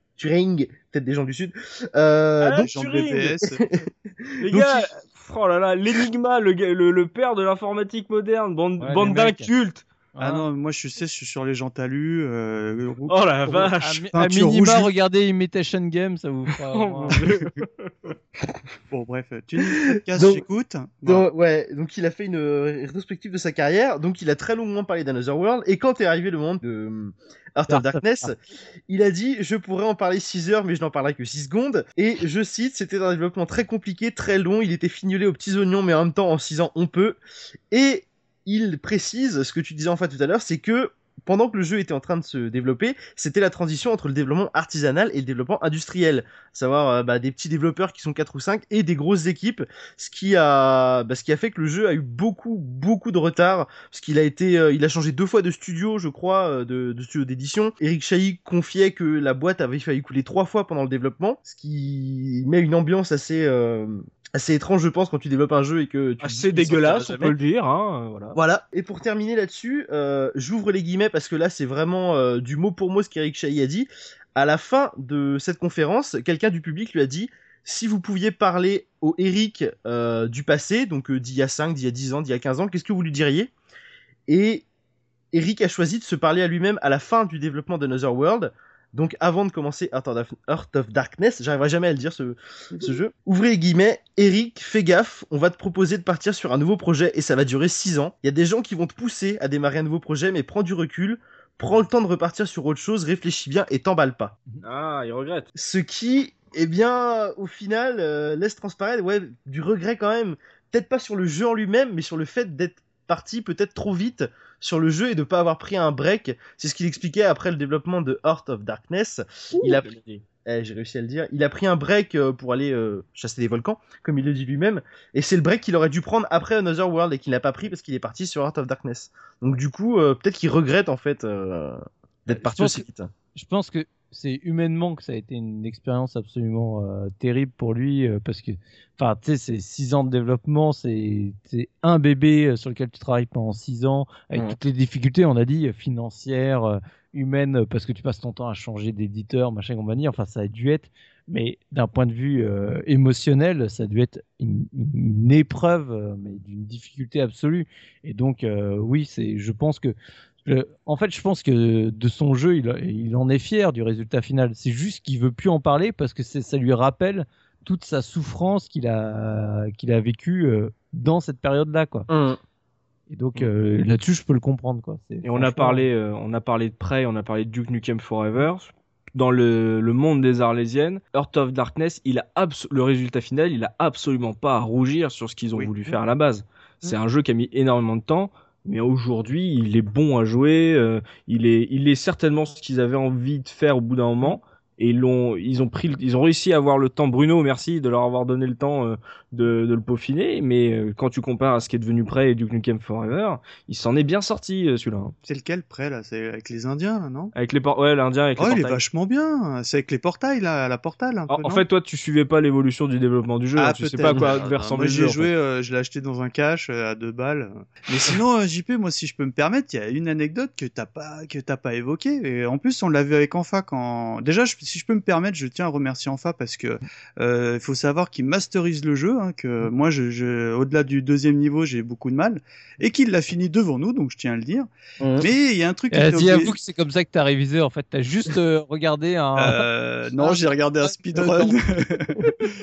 Turing, peut-être des gens du sud. Euh, Ah, donc, Turing. Les Donc, gars, oh là là, l'énigma, le, gars- le, le père de l'informatique moderne, bande, Ouais, d'incultes. Ah non, moi, je sais, je suis sur les gens talus. Euh, Oh la À, vache. à Peinture minima, rouge. regardez Imitation Game, ça vous fera. Oh. Bon, bref, tu podcast, j'écoute. donc, ouais, donc il a fait une euh, rétrospective de sa carrière, donc il a très longuement parlé d'Another World, et quand est arrivé le moment de euh, Heart of of Darkness, il a dit Je pourrais en parler 6 heures, mais je n'en parlerai que 6 secondes. Et je cite C'était un développement très compliqué, très long, il était fignolé aux petits oignons, mais en même temps, en 6 ans, on peut. Et il précise ce que tu disais en fait tout à l'heure, c'est que pendant que le jeu était en train de se développer, c'était la transition entre le développement artisanal et le développement industriel. Savoir euh, bah, des petits développeurs qui sont 4 ou 5 et des grosses équipes, ce qui a, bah, ce qui a fait que le jeu a eu beaucoup, beaucoup de retard, parce qu'il a été, euh, il a changé deux fois de studio, je crois, euh, de, studio d'édition. Eric Chahi confiait que la boîte avait failli couler trois fois pendant le développement, ce qui met une ambiance assez, assez étrange, je pense, quand tu développes un jeu et que tu Assez dégueulasse, on peut le dire. Hein, voilà. Voilà. Et pour terminer là-dessus, euh, j'ouvre les guillemets parce que là, c'est vraiment euh, du mot pour mot ce qu'Eric Chahi a dit. À la fin de cette conférence, quelqu'un du public lui a dit si vous pouviez parler au Eric euh, du passé, donc euh, d'il y a 5, d'il y a 10 ans, d'il y a 15 ans, qu'est-ce que vous lui diriez? Et Eric a choisi de se parler à lui-même à la fin du développement d'Another World. Donc avant de commencer Heart of, Heart of Darkness, j'arriverai jamais à le dire ce, ce jeu. Ouvrez les guillemets, Eric, fais gaffe, on va te proposer de partir sur un nouveau projet et ça va durer 6 ans. Il y a des gens qui vont te pousser à démarrer un nouveau projet, mais prends du recul, prends le temps de repartir sur autre chose, réfléchis bien et t'emballe pas. Ah, il regrette. Ce qui, eh bien, au final, euh, laisse transparaître ouais, du regret quand même. Peut-être pas sur le jeu en lui-même, mais sur le fait d'être parti peut-être trop vite sur le jeu et de pas avoir pris un break. C'est ce qu'il expliquait après le développement de Heart of Darkness. il a pris... eh, j'ai réussi à le dire. Il a pris un break euh, pour aller euh, chasser des volcans, comme il le dit lui-même. Et c'est le break qu'il aurait dû prendre après Another World et qu'il n'a pas pris parce qu'il est parti sur Heart of Darkness. Donc du coup, euh, peut-être qu'il regrette en fait euh, d'être Je parti aussi vite. Je pense que c'est humainement que ça a été une expérience absolument euh, terrible pour lui euh, parce que, enfin, tu sais, c'est six ans de développement, c'est un bébé euh, sur lequel tu travailles pendant six ans avec Mhm. toutes les difficultés, on a dit financières, humaines, parce que tu passes ton temps à changer d'éditeur, machin compagnie. Enfin, ça a dû être, mais d'un point de vue euh, émotionnel, ça a dû être une, une épreuve, mais d'une difficulté absolue. Et donc, oui, c'est, je pense que je- en fait, je pense que de son jeu, il, il en est fier du résultat final. C'est juste qu'il veut plus en parler parce que ça lui rappelle toute sa souffrance qu'il a qu'il a vécue euh, dans cette période-là, quoi. Hum. Et donc euh, là-dessus, je peux le comprendre, quoi. Et on a parlé, euh, on a parlé de Prey, on a parlé de Duke Nukem Forever. Dans le, le monde des Arlésiennes, Heart of Darkness, il a le résultat final, il a absolument pas à rougir sur ce qu'ils ont Oui. voulu faire à la base. C'est un jeu qui a mis énormément de temps, mais aujourd'hui, il est bon à jouer. euh, il est, il est certainement ce qu'ils avaient envie de faire au bout d'un moment. et ils l'ont, ils ont pris, ils ont réussi à avoir le temps. Bruno, merci de leur avoir donné le temps euh, de, de le peaufiner. Mais euh, quand tu compares à ce qui est devenu Prey et Duke Nukem Forever, il s'en est bien sorti euh, celui-là. C'est lequel près là? C'est avec les Indiens là, non? Avec les ouais, l'Indien avec Oh, les il est portails. vachement bien. C'est avec les portails là, la portale. Un En, peu, en non? fait, toi, tu suivais pas l'évolution du développement du jeu. Ah, hein, tu sais pas à quoi Ah, le j'ai joué, euh, je l'ai acheté dans un cache euh, à deux balles. Mais sinon, JP, moi, si je peux me permettre, il y a une anecdote que t'as pas, que t'as pas évoquée. Et en plus, on l'a vu avec Enfa quand. Déjà, je- si je peux me permettre, je tiens à remercier Enfa parce que euh, il faut savoir qu'il masterise le jeu. Hein, que moi, je, je- au-delà du deuxième niveau, j'ai beaucoup de mal, et qu'il l'a fini devant nous, donc je tiens à le dire. Mais il y a un truc. Vas-y, oublié- avoue que c'est comme ça que t'as révisé. En fait, t'as juste euh, regardé un. Euh, non, Ah, j'ai regardé un ah, speedrun.